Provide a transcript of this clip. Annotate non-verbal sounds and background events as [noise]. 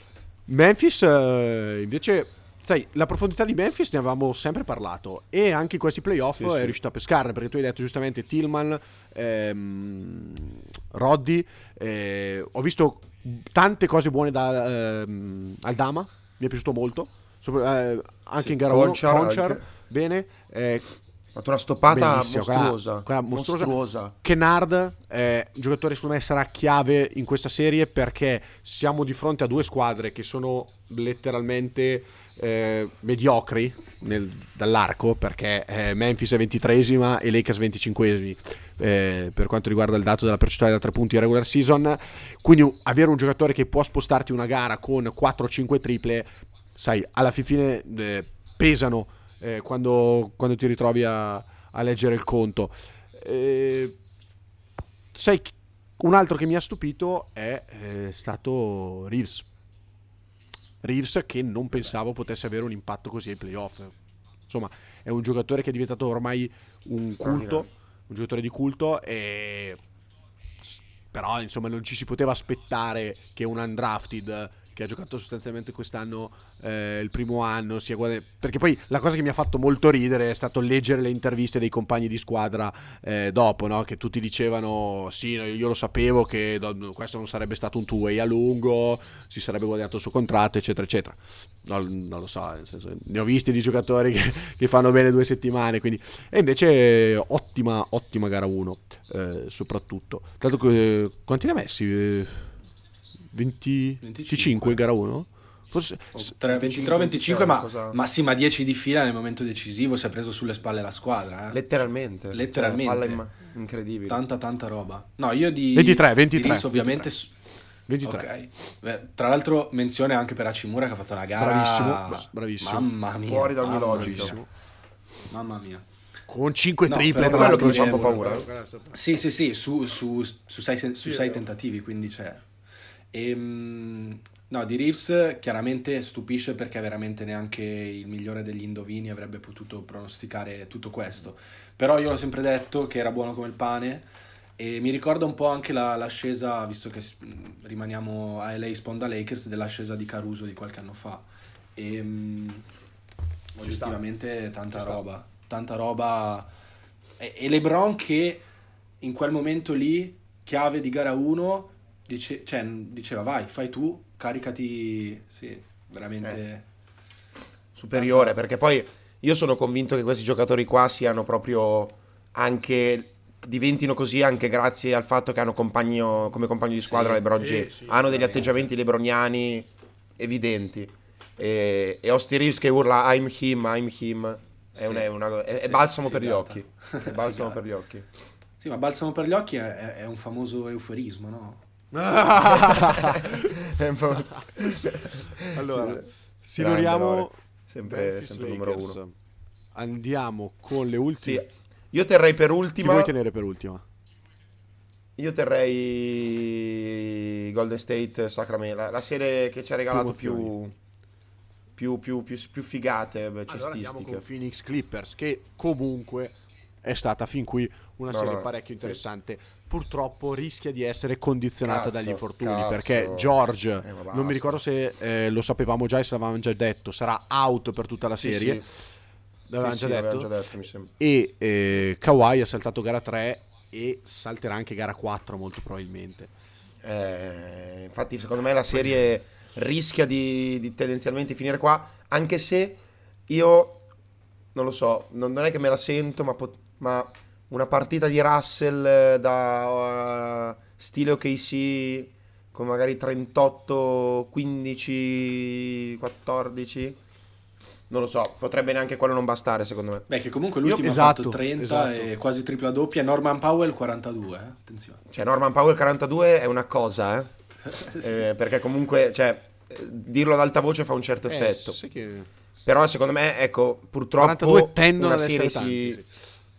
Memphis eh, invece, sai, la profondità di Memphis ne avevamo sempre parlato e anche in questi playoff Sì, è sì. riuscito a pescarne perché tu hai detto giustamente Tillman, ehm, Roddy, eh, ho visto tante cose buone da ehm, Aldama, mi è piaciuto molto, Sopra- eh, anche Sì, in gara 1, Conchar Conchar, bene, eh, fatto una stoppata Bellissimo, quella- mostruosa. quella mostruosa. mostruosa. Kennard un giocatore secondo me sarà chiave in questa serie perché siamo di fronte a due squadre che sono letteralmente eh, mediocri nel- dall'arco perché eh, Memphis è 23esima e Lakers 25esimi eh, per quanto riguarda il dato della percentuale da tre punti in regular season. Quindi avere un giocatore che può spostarti una gara con 4-5 triple sai alla fin fine eh, pesano eh, quando, quando ti ritrovi a, a leggere il conto. Eh, sai un altro che mi ha stupito è eh, stato Reeves. Reeves che non pensavo potesse avere un impatto così ai playoff. Insomma è un giocatore che è diventato ormai un culto un giocatore di culto e però insomma non ci si poteva aspettare che un undrafted che ha giocato sostanzialmente quest'anno eh, il primo anno sia guada- perché poi la cosa che mi ha fatto molto ridere è stato leggere le interviste dei compagni di squadra eh, dopo no? che tutti dicevano sì io lo sapevo che questo non sarebbe stato un two-way a lungo si sarebbe guadagnato il suo contratto eccetera eccetera No, non lo so nel senso, ne ho visti di giocatori che, che fanno bene due settimane quindi e invece ottima ottima gara 1 eh, soprattutto eh, quanti ne ha messi? Eh, 20 25 in gara 1? Forse 3, 23 o 25, ma, cosa- ma sì, ma 10 di fila nel momento decisivo si è preso sulle spalle la squadra. eh. Letteralmente. Letteralmente. Cioè, palla imma- incredibile. Tanta, tanta roba. No, io di 23, 23, di Reeves ovviamente. su- 23 Ok. Beh, tra l'altro, menzione anche per Hachimura che ha fatto una gara. Bravissimo, bra- bravissimo. Mamma mia. Fuori da ogni mamma logica. mia. Mamma mia. con 5 No, triple tra l'altro che mi fa un po' paura. Sì, sì, sì, su, su, su sei, su sei vero. tentativi, quindi c'è. Ehm, no, di Reeves chiaramente stupisce perché veramente neanche il migliore degli indovini avrebbe potuto pronosticare tutto questo. Però io l'ho sempre detto che era buono come il pane e mi ricorda un po' anche la- l'ascesa, visto che rimaniamo a LA Sponda Lakers, dell'ascesa di Caruso di qualche anno fa. E, mh, oggettivamente tanta Ci sta. roba, tanta roba. E, e LeBron che in quel momento lì, chiave di gara 1, dice, cioè, diceva vai, fai tu, caricati, sì, veramente... superiore. Perché poi io sono convinto che questi giocatori qua siano proprio anche diventino così anche grazie al fatto che hanno compagno, come compagno di squadra Sì, LeBron sì, James. sì, hanno degli atteggiamenti lebroniani evidenti. E, e Austin Reeves che urla I'm him, I'm him. È, una- è una- è- è balsamo per gli figata. occhi è [laughs] balsamo Figata. per gli occhi. Sì, ma balsamo per gli occhi è, un famoso eufemismo, no? [laughs] [laughs] Allora siluriamo sempre, sempre numero uno andiamo con le ultime Sì, Io terrei per Chi ultima. vuoi tenere per ultima? Io terrei Golden State Sacramento, la, la serie che ci ha regalato Più più, più, più, figate Allora cestistiche. con Phoenix Clippers, che comunque è stata fin qui una serie parecchio sì. interessante. Purtroppo rischia di essere condizionata Cazzo, dagli infortuni cazzo. perché George, Eh, non mi ricordo se eh, lo sapevamo già e se l'avevamo già detto, sarà out per tutta la Sì, serie. sì. L'avevamo Sì, già sì, detto. l'avevamo già detto. E eh, Kawhi ha saltato gara 3 e salterà anche gara 4 molto probabilmente. Eh, infatti, secondo me la serie rischia di, di tendenzialmente finire qua. Anche se io non lo so, non, non è che me la sento, ma, pot- ma una partita di Russell eh, da uh, stile OKC con magari 38, 15, 14. Non lo so, potrebbe neanche quello non bastare, secondo me. Beh, che comunque Io- l'ultimo ha esatto, fatto 30 esatto. e quasi tripla doppia. Norman Powell 42, eh? attenzione. Cioè, Norman Powell 42 è una cosa, eh. [laughs] Eh, perché comunque, cioè, dirlo ad alta voce fa un certo Eh, effetto. sì che Però secondo me, ecco, 42 purtroppo tendono una ad essere serie si... tanti, sì.